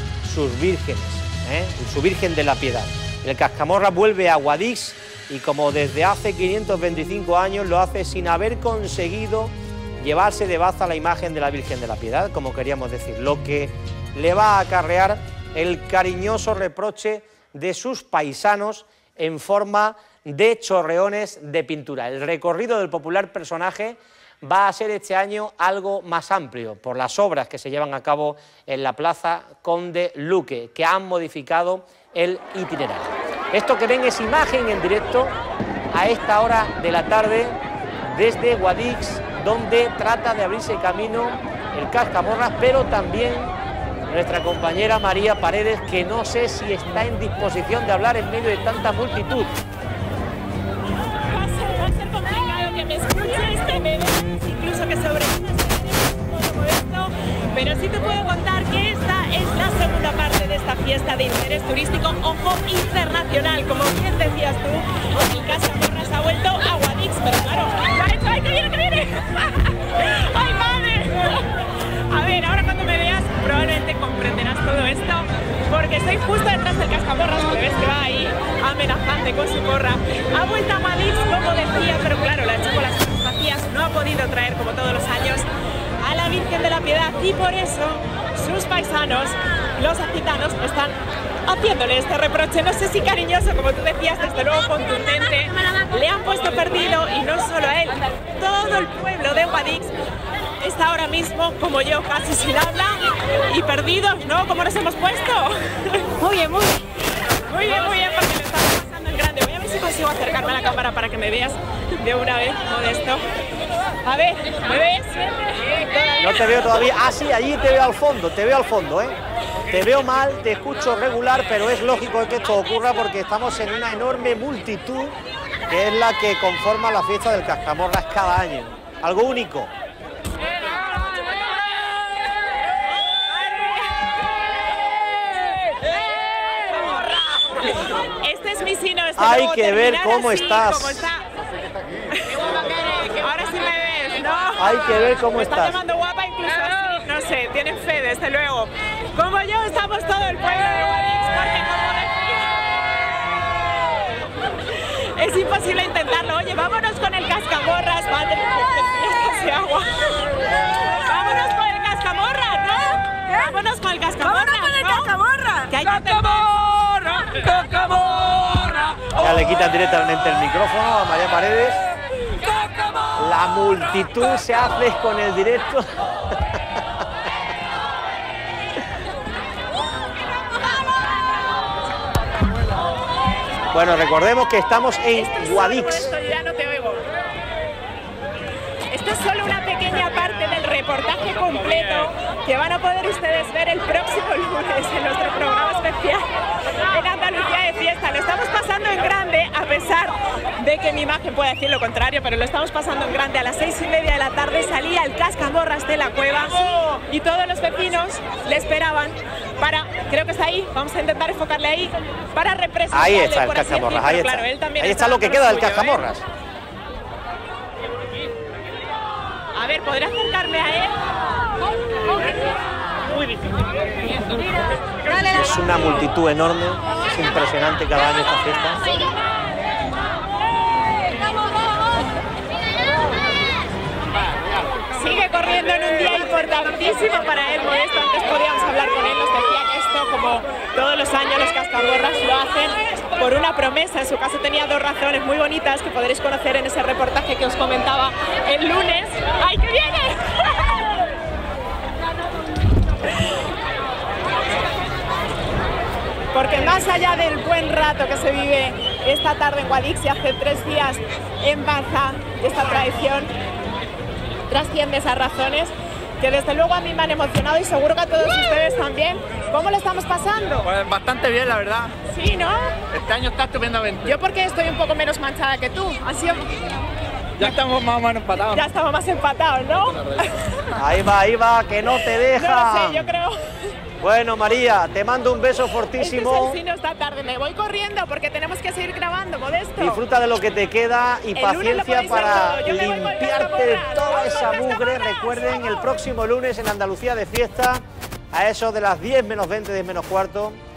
sus vírgenes, ¿eh? su Virgen de la Piedad. El Cascamorras vuelve a Guadix y como desde hace 525 años lo hace sin haber conseguido llevarse de baza la imagen de la Virgen de la Piedad, como queríamos decir, lo que le va a acarrear el cariñoso reproche de sus paisanos en forma de chorreones de pintura. El recorrido del popular personaje va a ser este año algo más amplio por las obras que se llevan a cabo en la Plaza Conde Luque, que han modificado el itinerario. Esto que ven es imagen en directo a esta hora de la tarde desde Guadix, donde trata de abrirse camino el Cascamorras, pero también nuestra compañera María Paredes, que no sé si está en disposición de hablar en medio de tanta multitud. Va a ser, complicado que me escuches, que me veas, incluso que sobrevives pero sí te puedo contar que esta es la segunda parte de esta fiesta de interés turístico, ojo, internacional, como bien decías tú, el Casa Morras ha vuelto a Guadix, pero claro, ¡ay, ay, que viene, que viene! Amenazante con su gorra. Ha vuelto a Guadix, como decía, pero claro, la chico las manos vacías no ha podido traer, como todos los años, a la Virgen de la Piedad y por eso sus paisanos, los gitanos, están haciéndole este reproche, no sé si cariñoso, como tú decías, desde luego contundente, le han puesto perdido y no solo a él, todo el pueblo de Guadix está ahora mismo, como yo, casi sin habla y perdidos, ¿no? ¿Cómo nos hemos puesto? Muy bien, muy bien. Muy bien, muy bien, porque lo estamos pasando en grande. Voy a ver si consigo acercarme a la cámara para que me veas de una vez, Modesto. A ver, ¿me ves? No te veo todavía. Ah, sí, allí te veo al fondo, te veo al fondo, ¿eh? Te veo mal, te escucho regular, pero es lógico que esto ocurra porque estamos en una enorme multitud que es la que conforma la fiesta del Cascamorras cada año. Algo único. Es mi sino. Este Hay que ver cómo así, estás. como está. Ahora sí me ves, ¿no? Hay que ver cómo Me estás. llamando guapa incluso así, no sé, tienen fe, desde luego. Como yo, estamos todo el pueblo de Guadix, porque como. Es imposible intentarlo. Oye, vámonos con el cascamorras, madre mía, que agua. Vámonos con el cascamorras, ¿no? Vámonos con el cascamorras, ¡Vámonos con el ¿no? cascamorra! Que hay que le quitan directamente el micrófono a María Paredes. La multitud se hace con el directo. Bueno, recordemos que estamos en Guadix. Esto es solo una completo que van a poder ustedes ver el próximo lunes en nuestro programa especial en Andalucía de fiesta. Lo estamos pasando en grande, a pesar de que mi imagen puede decir lo contrario, pero lo estamos pasando en grande. A las seis y media de la tarde salía el cascamorras de la cueva y todos los vecinos le esperaban para, creo que está ahí, vamos a intentar enfocarle ahí, para representar. Ahí está el cascamorras, ahí está. Claro, él también Ahí está lo que queda del ¿eh? cascamorras. A ver, ¿podré acercarme a él? Es una multitud enorme, es impresionante cada año esta fiesta. Sigue corriendo en un día importantísimo para él, Modesto. Antes podíamos hablar con él, nos decía que esto, como todos los años, los cascamorras lo hacen por una promesa. En su caso tenía dos razones muy bonitas que podréis conocer en ese reportaje que os comentaba el lunes. ¡Ay, que viene! Porque más allá del buen rato que se vive esta tarde en Guadix y hace tres días en Baza, esta tradición trasciende esas razones que desde luego a mí me han emocionado y seguro que a todos ustedes también. ¿Cómo lo estamos pasando? Pues bastante bien, la verdad. Sí, ¿no? Este año está estupendamente. Yo porque estoy un poco menos manchada que tú. Ha sido... Ya estamos más o menos empatados. Ya estamos más empatados, ¿no? Ahí va, ahí va, que no te No deja. lo sé, yo creo... Bueno, María, te mando un beso Es fortísimo. si no está tarde, me voy corriendo porque tenemos que seguir grabando, Modesto. Disfruta de lo que te queda y El paciencia para limpiarte toda ¡Vamos esa mugre. Recuerden, el próximo lunes en Andalucía de fiesta, a eso de las 10 menos 20, 10 menos cuarto,